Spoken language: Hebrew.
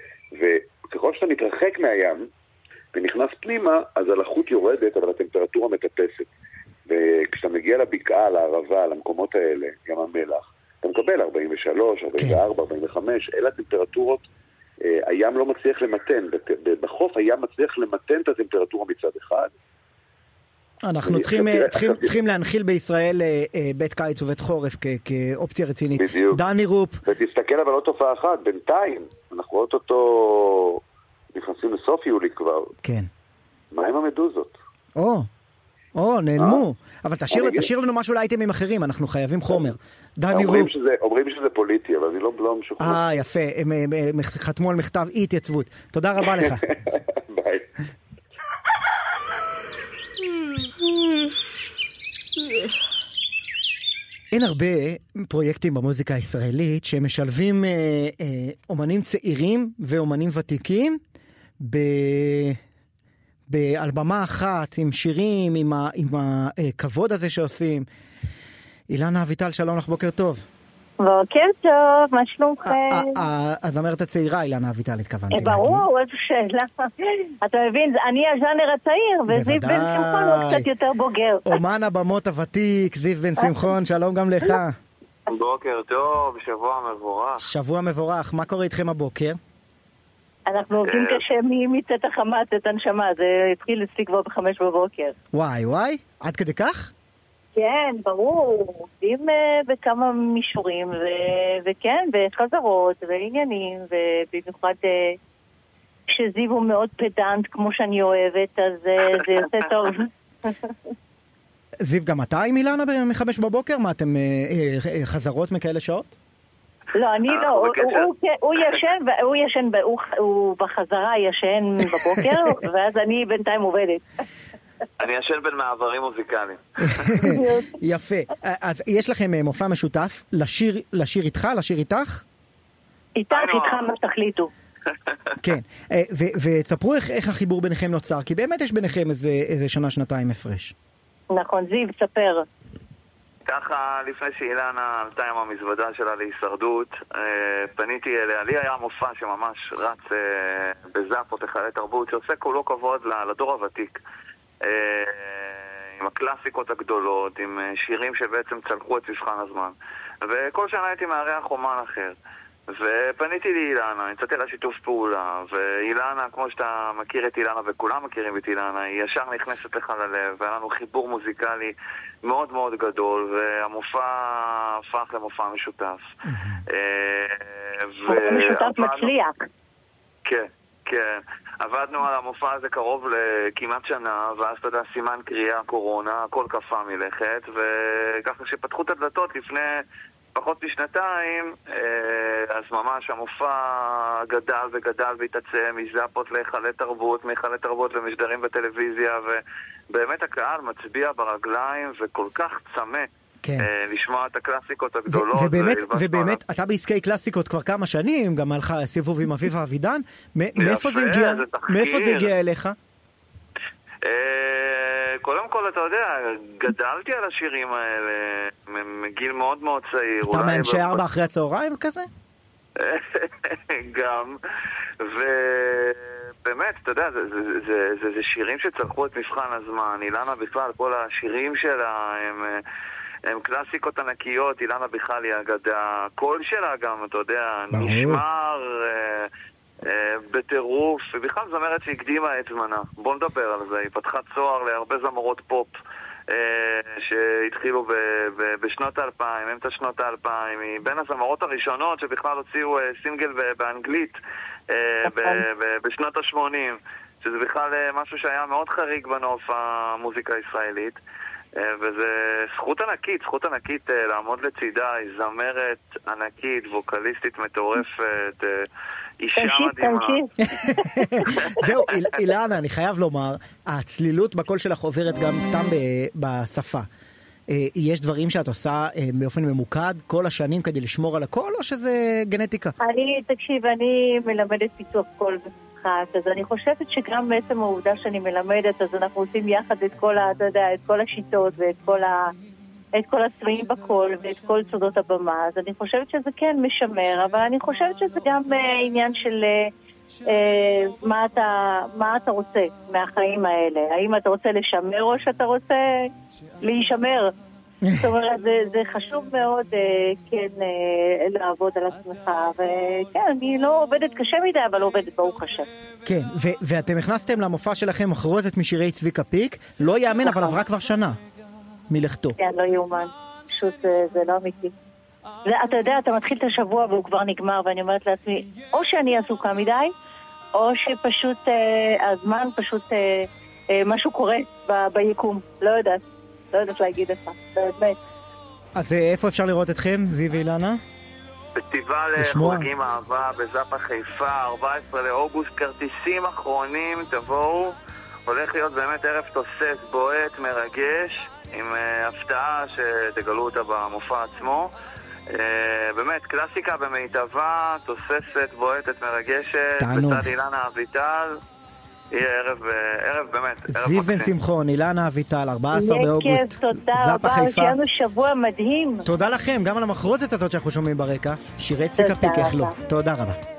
וככל שאתה מתרחק מהים ונכנס פנימה, אז הלחות יורדת, אבל הטמפרטורה מטפסת. וכשאתה מגיע לבקעה, לערבה, למקומות האלה, ים המלח, אתה מקבל 43, 44, כן. 45, אלה הטמפרטורות, הים לא מצליח למתן, בחוף הים מצליח למתן את הטמפרטורה מצד אחד. אנחנו צריכים, אה, צריכים, צריכים להנחיל בישראל אה, בית קיץ ובית חורף כאופציה רצינית. בדיוק. דני רופ. ותסתכל אבל עוד תופעה אחת, בינתיים, אנחנו אוטוטו נכנסים לסוף יולי כבר. כן. מה עם המדוזות? או. או, נעלמו. אבל תשאיר, לנו משהו לאייטמים אחרים, אנחנו חייבים חומר. דני רופ. אומרים שזה פוליטי, אבל אני לא, לא משוכנע. אה, יפה. הם, חתמו על מכתב אי התייצבות. תודה רבה לך. ביי. אין הרבה פרויקטים במוזיקה הישראלית שמשלבים אה, אה, אומנים צעירים ואומנים ותיקים ב... על במה אחת, עם שירים, עם, ה, עם הכבוד הזה שעושים. אילנה אביטל, שלום לך, בוקר טוב. בוקר טוב, מה שלומכם? הזמרת הצעירה אילנה אביטל התכוונתי להגיד. ברור, איזו שאלה. אתה מבין, אני הז'אנר הצעיר, וזיו בן שמחון הוא קצת יותר בוגר. אומן הבמות הוותיק, זיו בן שמחון, שלום גם לך. בוקר טוב, שבוע מבורך. שבוע מבורך, מה קורה איתכם הבוקר? אנחנו עובדים קשה מצאת החמה, צאת הנשמה, זה התחיל אצלי כבר בחמש בבוקר. וואי וואי, עד כדי כך? כן, ברור, עובדים uh, בכמה מישורים, וכן, וחזרות, ועניינים, ובמיוחד uh, כשזיו הוא מאוד פדנט, כמו שאני אוהבת, אז uh, זה יוצא טוב. זיו, גם אתה עם אילנה מחמש בבוקר? מה, אתם חזרות מכאלה שעות? לא, אני לא, הוא ישן, הוא ישן, הוא בחזרה ישן בבוקר, ואז אני בינתיים עובדת. אני ישן בין מעברים מוזיקליים. יפה. אז יש לכם מופע משותף, לשיר, לשיר איתך, לשיר איתך? איתך, איתך, מה שתחליטו. כן, ותספרו איך, איך החיבור ביניכם נוצר, כי באמת יש ביניכם איזה, איזה שנה-שנתיים הפרש. נכון, זיו, ספר. ככה, לפני שאילנה עלתה עם המזוודה שלה להישרדות, פניתי אליה, לי היה מופע שממש רץ בזאפות היכלי תרבות, שעושה כולו כבוד לדור הוותיק. עם הקלאסיקות הגדולות, עם שירים שבעצם צלחו את מבחן הזמן. וכל שנה הייתי מארח אומן אחר. ופניתי לאילנה, הצעתי לה שיתוף פעולה, ואילנה, כמו שאתה מכיר את אילנה וכולם מכירים את אילנה, היא ישר נכנסת לך ללב, והיה לנו חיבור מוזיקלי מאוד מאוד גדול, והמופע הפך למופע משותף. משותף מצליח. כן. כן, עבדנו על המופע הזה קרוב לכמעט שנה, ואז אתה יודע, סימן קריאה, קורונה, הכל קפא מלכת, וככה שפתחו את הדלתות לפני פחות משנתיים, אז ממש המופע גדל וגדל והתעצם, מזאפות להיכלי תרבות, מהיכלי תרבות למשדרים בטלוויזיה, ובאמת הקהל מצביע ברגליים וכל כך צמא. כן. לשמוע את הקלאסיקות הגדולות. ובאמת, ובאמת, אתה בעסקי קלאסיקות כבר כמה שנים, גם היה לך סיבוב עם אביבה אבידן, מאיפה זה הגיע? מאיפה זה הגיע אליך? קודם כל, אתה יודע, גדלתי על השירים האלה מגיל מאוד מאוד צעיר. אתה מאנשי ארבע אחרי הצהריים כזה? גם, ובאמת, אתה יודע, זה, זה, זה, זה, זה שירים שצלחו את מבחן הזמן. אילנה בכלל, כל השירים שלה הם... הם קלאסיקות ענקיות, אילנה בכלל היא אגדה, הקול שלה גם, אתה יודע, נשמר אה, אה, בטירוף, ובכלל זמרת שהקדימה את זמנה. בוא נדבר על זה, היא פתחה צוהר להרבה זמרות פופ. אה, שהתחילו ב, ב, בשנות האלפיים, אמצע שנות האלפיים, היא בין הזמרות הראשונות שבכלל הוציאו אה, סינגל באנגלית אה, ב, ב, בשנות ה-80, שזה בכלל אה, משהו שהיה מאוד חריג בנוף המוזיקה הישראלית. וזה זכות ענקית, זכות ענקית לעמוד לצידה, היא זמרת ענקית, ווקליסטית מטורפת, אישה מדהימה. זהו, אילנה, אני חייב לומר, הצלילות בקול שלך עוברת גם סתם בשפה. יש דברים שאת עושה באופן ממוקד כל השנים כדי לשמור על הקול, או שזה גנטיקה? אני, תקשיב, אני מלמדת פיתוח קול משחק, אז אני חושבת שגם בעצם העובדה שאני מלמדת, אז אנחנו עושים יחד את כל, ה, אתה יודע, את כל השיטות ואת כל, ה, את כל הצבעים בקול ואת כל צודות הבמה, אז אני חושבת שזה כן משמר, אבל אני חושבת שזה גם uh, עניין של uh, uh, מה, אתה, מה אתה רוצה מהחיים האלה. האם אתה רוצה לשמר או שאתה רוצה להישמר. זאת אומרת, זה, זה חשוב מאוד אה, כן אה, לעבוד על עצמך, וכן, אני לא עובדת קשה מדי, אבל עובדת ברוך השם. כן, ואתם הכנסתם למופע שלכם מחרוזת משירי צביקה פיק, לא יאמן, אבל עברה כבר שנה מלכתו. כן, לא יאומן, פשוט אה, זה לא אמיתי. אתה יודע, אתה מתחיל את השבוע והוא כבר נגמר, ואני אומרת לעצמי, או שאני עסוקה מדי, או שפשוט אה, הזמן פשוט, אה, אה, משהו קורה ב- ביקום, לא יודעת. לא יודעת להגיד לך, באמת. אז איפה אפשר לראות אתכם, זיו ואילנה? פסטיבל חוגגים אהבה בזאפה חיפה, 14 לאוגוסט, כרטיסים אחרונים, תבואו. הולך להיות באמת ערב תוסס, בועט, מרגש, עם uh, הפתעה שתגלו אותה במופע עצמו. Uh, באמת, קלאסיקה במיטבה, תוססת, בועטת, מרגשת. תענוג. בצד אילנה אביטל. יהיה ערב, אה, ערב באמת, ערב זיו בן מקסים. שמחון, אילנה אביטל, 14 יהיה באוגוסט. כיף, תודה זאפה רבה, חיפה. שיהיה לנו שבוע מדהים. תודה לכם, גם על המחרוזת הזאת שאנחנו שומעים ברקע. שירי צביקה פיק, איך לא. רבה. תודה רבה.